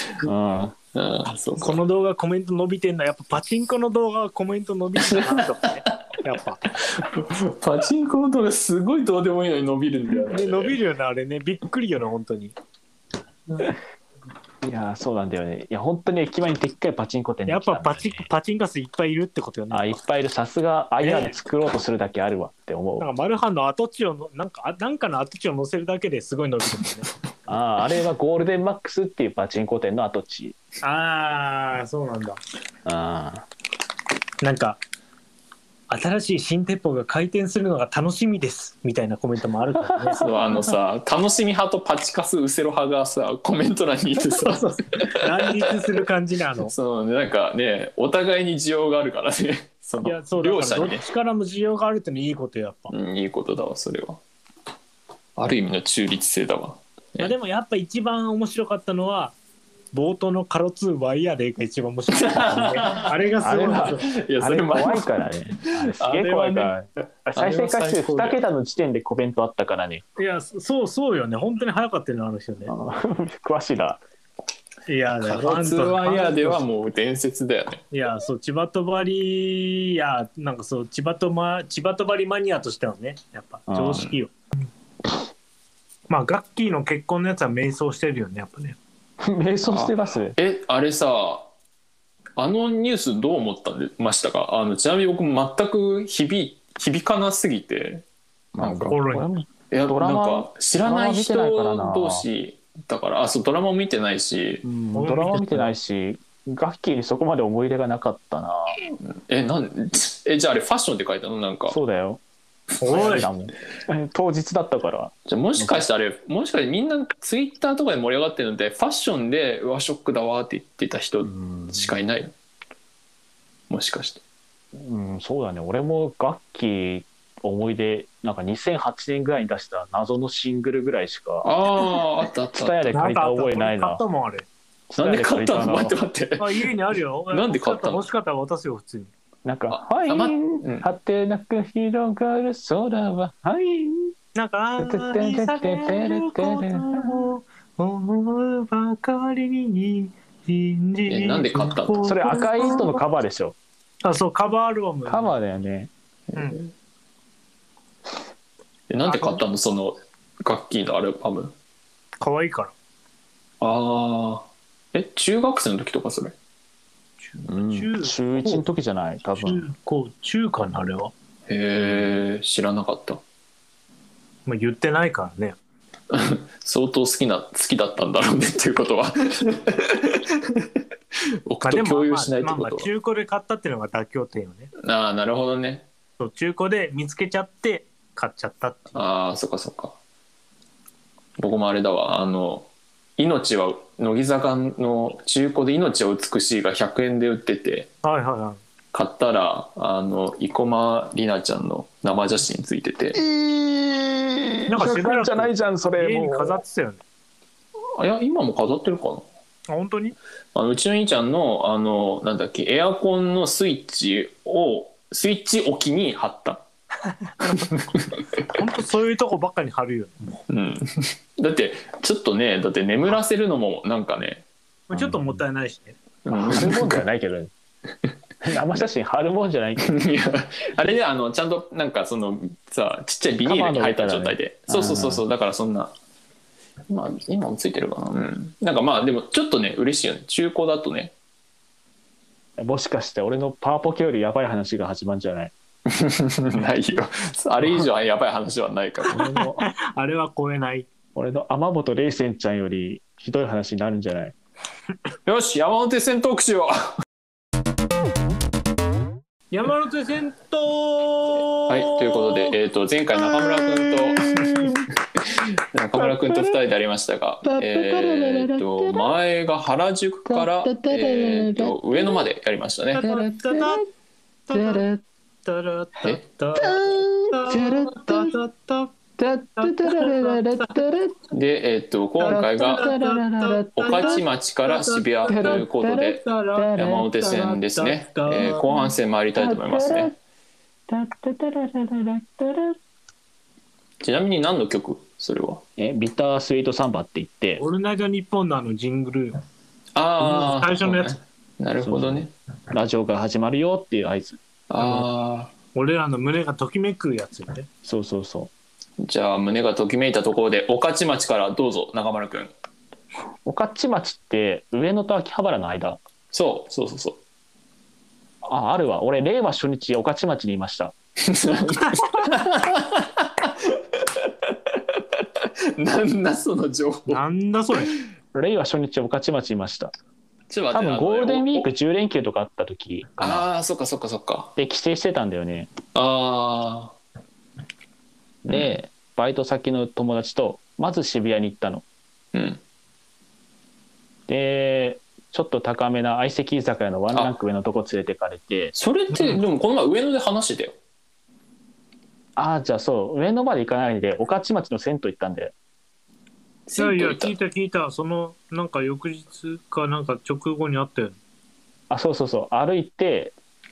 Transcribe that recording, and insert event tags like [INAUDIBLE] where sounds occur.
うん、うんそうこかの動画コメント伸びてんだやっぱパチンコの動画はコメント伸びてんだなと [LAUGHS] かねやっぱパチンコの動画すごいどうでもいいのに伸びるんだよねね伸びるよなあれねびっくりよな本当にいやーそうなんだよねいや本当に駅前にでっかいパチンコ店でやっきたぱんだパよねチパチンガスいっぱいいるってことよねあいっぱいいるさすが IR 作ろうとするだけあるわって思う、なんかマルハンの跡地をのなんかあなんかの跡地を載せるだけですごい伸びてるもんねあああれはゴールデンマックスっていうパチンコ店の跡地ああそうなんだあなんか新しい新店舗が開店するのが楽しみですみたいなコメントもある [LAUGHS] からねそうあのさ [LAUGHS] 楽しみ派とパチカスうせろ派がさコメント欄にいてさ乱立する感じねあの [LAUGHS] そうねなんかねお互いに需要があるからね [LAUGHS] そいのやそうだ両か者らにどっね、ちからも需要があるってのいいことよやっぱ、うん、いいことだわそれはある意味の中立性だわまあ、でもやっぱ一番面白かったのは冒頭のカロツーワイヤーレイが一番面白かった、 [LAUGHS] ね、あれがすごい面白いいやあそれれ怖前いからねあれすげえ怖いから、あれはね再生回数あれは最高だ2よ桁の時点でコメントあったからねいやそうそうよね本当に早かったよねあの人ねあの詳しいない [LAUGHS] やカロツワイヤーではもう伝説だよね。いやそう千葉とばりいやなんかそう千葉とま千葉とばりマニアとしてはねやっぱ常識よ、まあガッキーの結婚のやつは迷走してるよねやっぱね瞑想してますえ、あれさ、あのニュースどう思ったんでましたかあのちなみに僕全く響響かなすぎて、なんか心に俺もいやドラマなんか知らない人ドラマ見てないからな同士だから、あ、そう、ドラマも見てないしう、んドラマ見てないしガッキーにそこまで思い出がなかったなえ、なん、え、じゃああれファッションって書いたのなんか。そうだよおいだもん当日だったからじゃあもしかしてあれ、もしかしてみんなツイッターとかで盛り上がってるので、ファッションで、うわ、ショックだわーって言ってた人しかいない、もしかして。うん、そうだね俺も楽器思い出なんか2008年ぐらいに出した謎のシングルぐらいしかああー、あった [LAUGHS] あっ蔦たあっ屋で借りた覚えない買なったもんあれた。なんで買ったの待ってな待って。あ家にあるよ [LAUGHS] なんで買ったの欲しかったら渡すよ普通になん [LAUGHS] か「あはい」黙っうん果てなく広がる空は「はいなんか愛されることを思うばかりに信じえなんで買ったの」それ赤い糸のカバーでしょあそうカバーアルバムカバーだよねうんえなんで買ったのその楽器のアルバム。可愛いからああ。え、中学生の時とかそれ。うん中中1の時じゃない多分中高中華のあれは、へえ、知らなかった。まあ、言ってないからね相当好きな、好きだったんだろうねっていうこと [LAUGHS] は。ま僕あとでも共有しないってまあまこあとまあ中古で買ったっていうのが妥協点よねは。ああー、なるほどね。そう中古で見つけちゃって買っちゃったっていうああ、そっかそっか。僕もあれだわ。あの、命は、乃木坂の中古で命は美しいが100円で売ってて、はいはいはい買ったら、あの、生駒里奈ちゃんの生写真ついてて、なんかしばらくじゃないじゃんそれ家にも [LAUGHS] 飾うってたよねあいや、今も飾ってるかあ本当にあのうちの兄ちゃんのあのなんだっけエアコンのスイッチをスイッチ置きに貼った、本当そういうとこばっかに貼るよねうん、 [LAUGHS] だってちょっとねだって眠らせるのもなんかね、まあちょっともったいないしねうん、貼るもんじゃないけどね生写真貼るもんじゃないけ [LAUGHS] どいやあれであのちゃんとなんかそのさちっちゃいビニールに入った状態で、カそうバーの上からねそうそうそうだからそんな今今もついてるかなうんなんかまあでもちょっとね嬉しいよね中古だとねもしかして俺のパワポケよりやばい話が始まるんじゃない [LAUGHS] ないよ [LAUGHS] あれ以上やばい話はないから [LAUGHS] 俺のあれは超えない俺の天本レイセンちゃんよりひどい話になるんじゃないよし山手線トークしよ山手線とうはいということで、えー、と前回中村君と [LAUGHS] 中村君と2人でありましたが、えー、と前が原宿から、えー、と上野までやりましたねで、えー、と今回が御徒町から渋谷ということで山手線ですね、えー後半戦参りたいと思いますねちなみに何の曲それはえビタースイートサンバって言ってオールナイトニッポンのあのジングルああ最初のやつなるほどねラジオが始まるよっていう合図ああ俺らの胸がときめくやつよねそうそうそじゃあ胸がときめいたところで御徒町からどうぞ中丸くんう御徒町って上野と秋葉原の間そうそうそう [LAUGHS] そうああるわ俺令和初日御徒町にいましたなんだその情報なんだそれ令和初日御徒町にいましたちょっと多待って分ゴールデンウィーク10連休とかあった時かなああーそっかそっかそっかで帰省してたんだよねあでバイト先の友達とまず渋谷に行ったのあうんでちょっと高めな相席居酒屋のワンランク上のとこ連れてかれてそれってでもこの前上野で話してたよああじゃあそう上野まで行かないで御徒町の銭湯行ったんでいや銭いや湯行った聞いた聞いたそのなんか翌日かなんか直後にあったよねあそうそうそう歩いて、